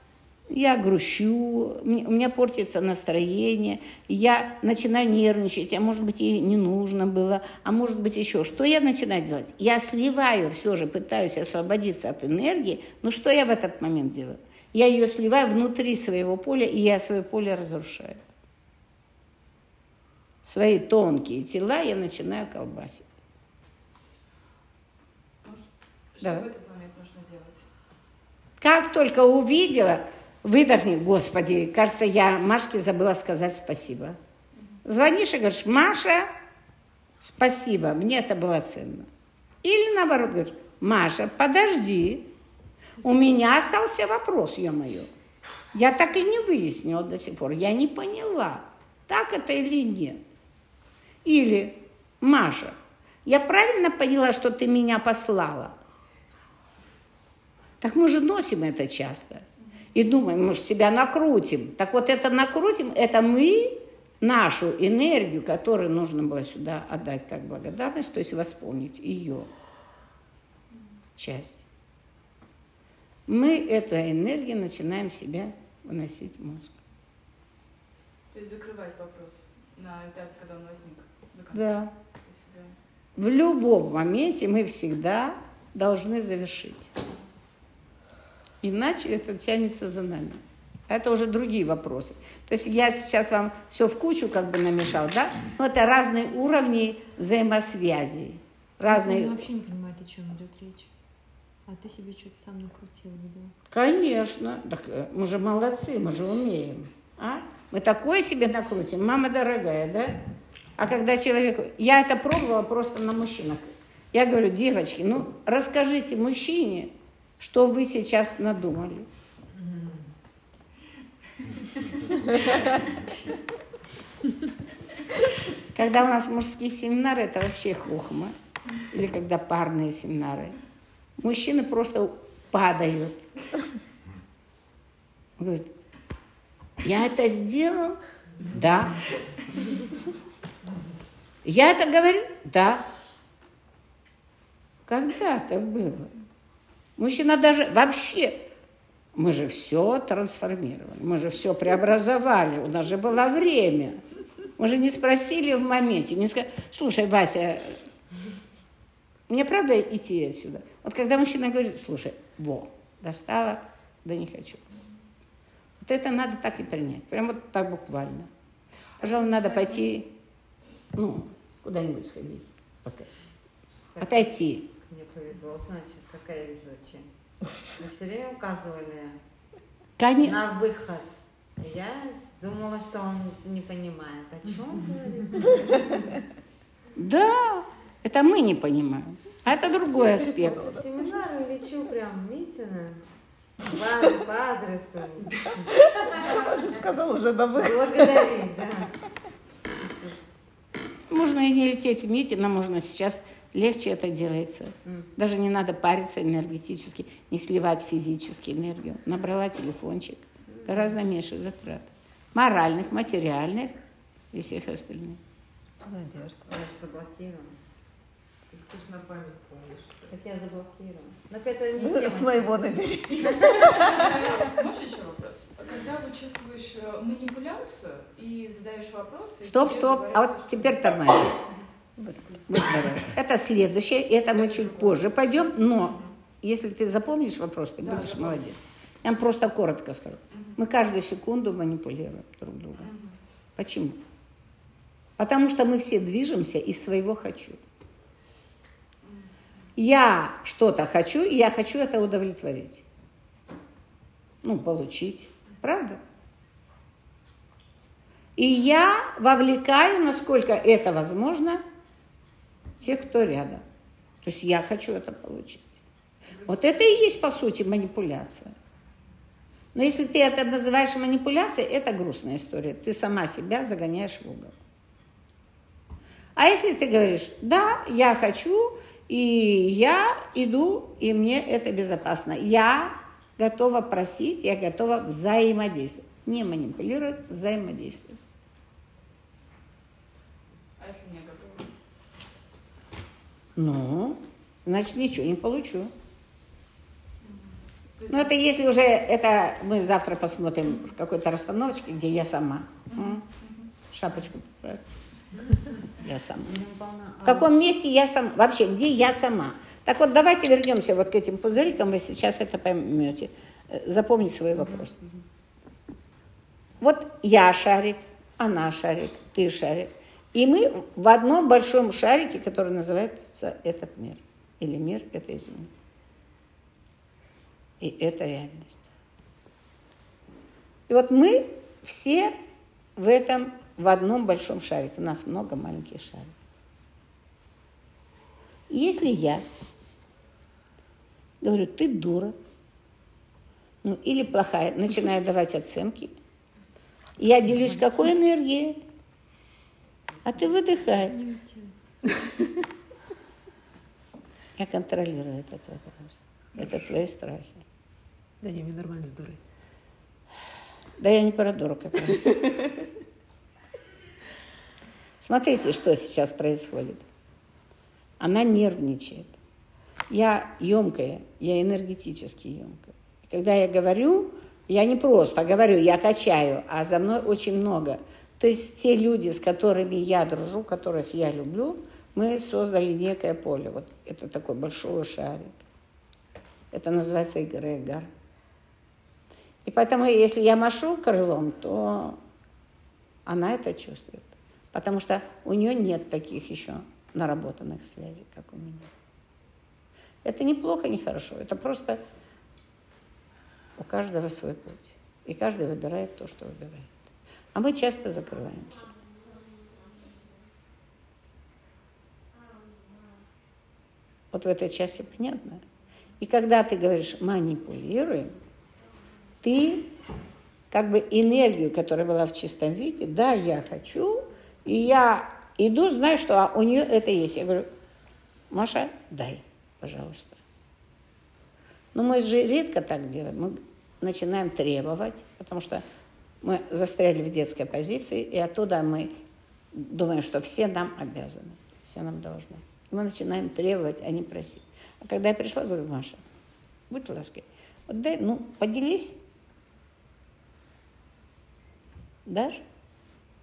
я грущу, у меня портится настроение, я начинаю нервничать, а может быть, ей не нужно было, а может быть, еще. Что я начинаю делать? Я сливаю все же, пытаюсь освободиться от энергии, но что я в этот момент делаю? Я ее сливаю внутри своего поля, и я свое поле разрушаю. Свои тонкие тела я начинаю колбасить. Что да. в этот момент нужно делать? Как только увидела, Выдохни, Господи, кажется, я Машке забыла сказать спасибо. Звонишь и говоришь, Маша, спасибо, мне это было ценно. Или наоборот говоришь, Маша, подожди, у меня остался вопрос, ё-моё. Я так и не выяснила до сих пор, я не поняла, так это или нет. Или, Маша, я правильно поняла, что ты меня послала? Так мы же носим это часто и думаем, может, себя накрутим. Так вот это накрутим, это мы нашу энергию, которую нужно было сюда отдать как благодарность, то есть восполнить ее часть. Мы эту энергию начинаем себя выносить в мозг. То есть закрывать вопрос на этапе, когда он возник. Да. В любом моменте мы всегда должны завершить. Иначе это тянется за нами. Это уже другие вопросы. То есть я сейчас вам все в кучу как бы намешал, да? Но это разные уровни взаимосвязи. Разные... Он вообще не понимает, о чем идет речь. А ты себе что-то сам накрутил, видимо. Конечно. Так э, мы же молодцы, мы же умеем. А? Мы такое себе накрутим, мама дорогая, да? А когда человек... Я это пробовала просто на мужчинах. Я говорю, девочки, ну расскажите мужчине, что вы сейчас надумали. Когда у нас мужские семинары, это вообще хухма. Или когда парные семинары. Мужчины просто падают. Говорит, я это сделал? Да. Я это говорю? Да. Когда это было? Мужчина даже вообще, мы же все трансформировали, мы же все преобразовали, у нас же было время. Мы же не спросили в моменте, не сказали, слушай, Вася, мне правда идти отсюда? Вот когда мужчина говорит, слушай, во, достала, да не хочу. Вот это надо так и принять, прямо вот так буквально. Пожалуй, надо пойти, ну, куда-нибудь сходить, пока. отойти. Мне повезло, значит, какая везучая. Вы все время указывали Конечно. на выход. Я думала, что он не понимает, о чем он говорит. Да, это мы не понимаем. А это другой аспект. После семинара лечу прям Митина по, по адресу. Он же сказал уже на выход. Благодарить, да. Можно и не лететь в Митино, можно сейчас легче это делается. Даже не надо париться энергетически, не сливать физически энергию. Набрала телефончик. Гораздо меньше затрат. Моральных, материальных и всех остальных. Надежда. Я же заблокирована. Ты же на память помнишь. Так я заблокирована. Так это не Ну, С моего набери. Можно еще вопрос? Когда вы чувствуешь э, манипуляцию и задаешь вопросы... Стоп, стоп. говорят, А вот теперь тормози. Это следующее, это мы чуть позже пойдем, но если ты запомнишь вопрос, ты будешь молодец. Я вам просто коротко скажу. Мы каждую секунду манипулируем друг другом. Мгм. Почему? Потому что мы все движемся из своего «хочу». Я что-то хочу, и я хочу это удовлетворить. Ну, получить. Правда? И я вовлекаю, насколько это возможно, тех, кто рядом. То есть я хочу это получить. Вот это и есть, по сути, манипуляция. Но если ты это называешь манипуляцией, это грустная история. Ты сама себя загоняешь в угол. А если ты говоришь, да, я хочу, и я иду, и мне это безопасно. Я готова просить, я готова взаимодействовать. Не манипулировать, взаимодействовать. А если не готовы? Ну, значит, ничего не получу. Ну, это если уже, это мы завтра посмотрим в какой-то расстановочке, где я сама. М? Шапочку. Я сама. Павловна, В а каком месте я сама? Вообще, где я сама? Так вот, давайте вернемся вот к этим пузырикам, вы сейчас это поймете. Э, Запомните свой вопрос. Вот я шарик, она шарик, ты шарик. И мы в одном большом шарике, который называется этот мир. Или мир этой земли. И это реальность. И вот мы все в этом, в одном большом шарике. У нас много маленьких шариков. Если я говорю, ты дура, ну или плохая, начинаю давать оценки, я делюсь какой энергией, а ты выдыхай. Я контролирую этот вопрос. Это твои страхи. Да не, мне нормально с дурой. Да я не про дуру как раз. Смотрите, что сейчас происходит. Она нервничает. Я емкая, я энергетически емкая. И Когда я говорю, я не просто говорю, я качаю, а за мной очень много. То есть те люди, с которыми я дружу, которых я люблю, мы создали некое поле. Вот это такой большой шарик. Это называется эгрегор. И поэтому, если я машу крылом, то она это чувствует. Потому что у нее нет таких еще наработанных связей, как у меня. Это не плохо, не хорошо. Это просто у каждого свой путь. И каждый выбирает то, что выбирает. А мы часто закрываемся. Вот в этой части понятно. И когда ты говоришь манипулируем, ты как бы энергию, которая была в чистом виде, да, я хочу, и я иду, знаю, что а, у нее это есть. Я говорю, Маша, дай, пожалуйста. Но мы же редко так делаем. Мы начинаем требовать, потому что мы застряли в детской позиции, и оттуда мы думаем, что все нам обязаны, все нам должны. И мы начинаем требовать, а не просить. А когда я пришла, говорю, Маша, будь лаской, вот дай, ну, поделись. Дашь?